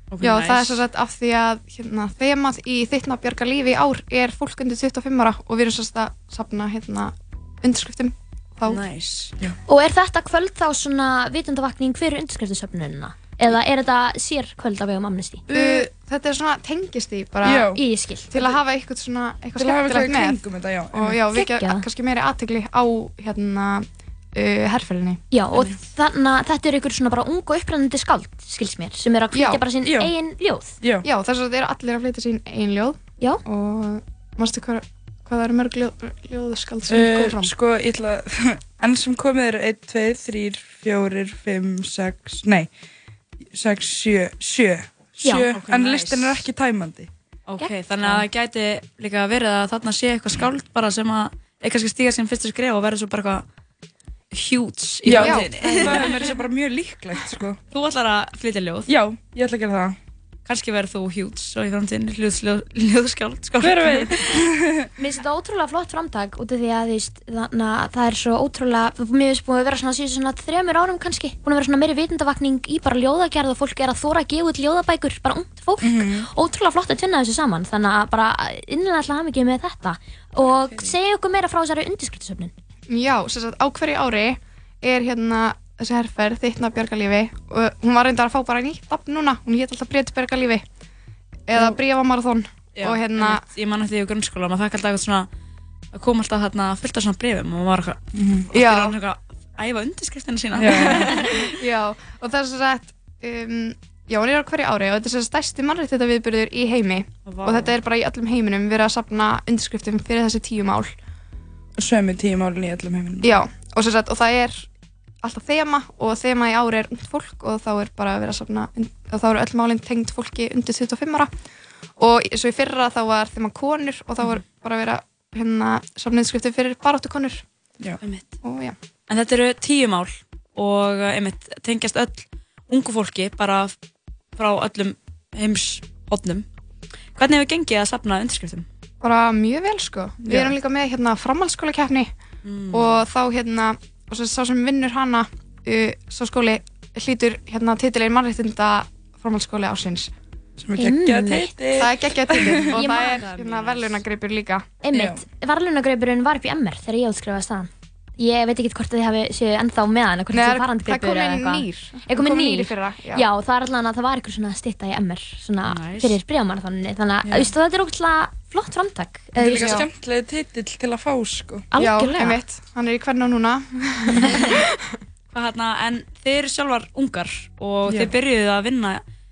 Já, það er svo sett af því að hérna, þemað í þittna björga lífi í ár er fólk undir 25 ára og við erum svo sett að sapna hérna, undirskriftum þá. Næs. Og er þetta kvöld þá svona vitundavakning fyrir undirskriftusöfnunina? Eða er þetta sér kvöld af vegum amnesti? Uh, þetta er svona tengist í bara Já. Í skil. til að hafa eitthvað svona eitthvað Til að hafa skemmtilegt eitthvað í með kringum þetta, já, og já, vekja Geggjað. kannski meiri aðtegli á hérna uh, herrferðinni Já, og þannig að þetta er ykkur svona bara ung og upprennandi skald, skils mér, sem er að flytja bara sín Já. eigin ljóð. Já, já þess að þetta eru allir að flytja sín eigin ljóð Já. og mástu hvað, hvað eru mörg ljóð, ljóðskald sem Uh, kom fram sko, ég ætla að, enn sem komið eru 1, 2, 3, 4, 5, 6, nei, 6, 7, 7, Já, 7, ok, en nice. listin er ekki tæmandi. Ok, þannig að það gæti líka verið að þarna sé eitthvað skáld bara sem að er kannski stíga sín fyrstu skref og verður svo bara eitthvað huge í Já, framtíðinni. það er mér þess að bara mjög líklegt, sko. Þú ætlar að flytja ljóð? Já, ég ætla að gera það. Kannski verður þú huge svo í ljóð, ljóðskáld. skáld. Hver veit? Mér finnst þetta ótrúlega flott framtak út af því að þú veist, þannig að það er svo ótrúlega, mér finnst búin að vera svona síðan svona þremur árum kannski, búin að vera svona meiri vitundavakning í bara ljóðagerð og fólk er að þóra að gefa út ljóðabækur, bara ungt fólk, ótrúlega flott að tvinna þessu saman, þannig að bara innlega alltaf hafa mikið með þetta og segja okkur meira frá þessari undirskriftasöfnun. Já, sem sagt á hverju ári er hérna þessi herrferð þittna björgalífi og hún var reyndar að fá bara nýtt nafn núna, hún hétt alltaf Breitt björgalífi eða Brífamarathon og hérna einmitt. Ég man eftir því í grunnskóla, maður fekk alltaf eitthvað svona að koma alltaf þarna fullt af svona brefum og maður var eitthvað, oft Já. er hann eitthvað að æfa undirskriftina sína. Já, og það er svo sagt um, Já, hún er á hverju ári og þetta er svo stærsti mannrétt viðburður í heimi Vá. og þetta er bara í öllum heiminum verið að safna undirskriftum fyrir þessi tíu mál Sömu tíu málin í öllum heiminum. Já, og, sagt, og það er alltaf þema og þema í ári er ungt fólk og þá er bara verið að safna og þá eru öll málinn tengd fólki undir 25 ára og svo í fyrra þá var þema konur og þá var bara verið að hérna safna undirskriftum fyrir baráttu konur Já. Og já En þetta eru tíu mál og uh, einmitt, tengjast öll ungu fólki bara frá öllum heims hodnum. Hvernig hefur gengið að safna undirskriftum? bara mjög vel sko við Já. erum líka með hérna framhaldsskóla keppni og þá hérna og svo sá sem vinnur hana uh, sá skóli hlýtur hérna titilin mannréttinda framhaldsskóli ásins sem er geggjað titill. það er geggjað titil og Ég það man er hérna verðlunagreipur líka. Einmitt, varlunagreipurinn var upp í MR þegar ég útskrifaði staðan. Ég veit ekki hvort að þið hafi séu ennþá með hann, hvort Nei, það það séu farandgreipur kom eða inn eitthvað. nýr. Er Það kom nýr? nýr í fyrra, já. Já, það er allavega að það var eitthvað svona stitta í MR, svona fyrir bríðamarathoninu, þannig að þú veist, þetta er ógætlega flott framtak. Þetta er líka Já. skemmtilegi titill til að fá, sko. Algjörlega. Já, einmitt, hann er í hvernig núna Hvað hérna, en þið eru sjálfar ungar og Já. þið byrjuðu að vinna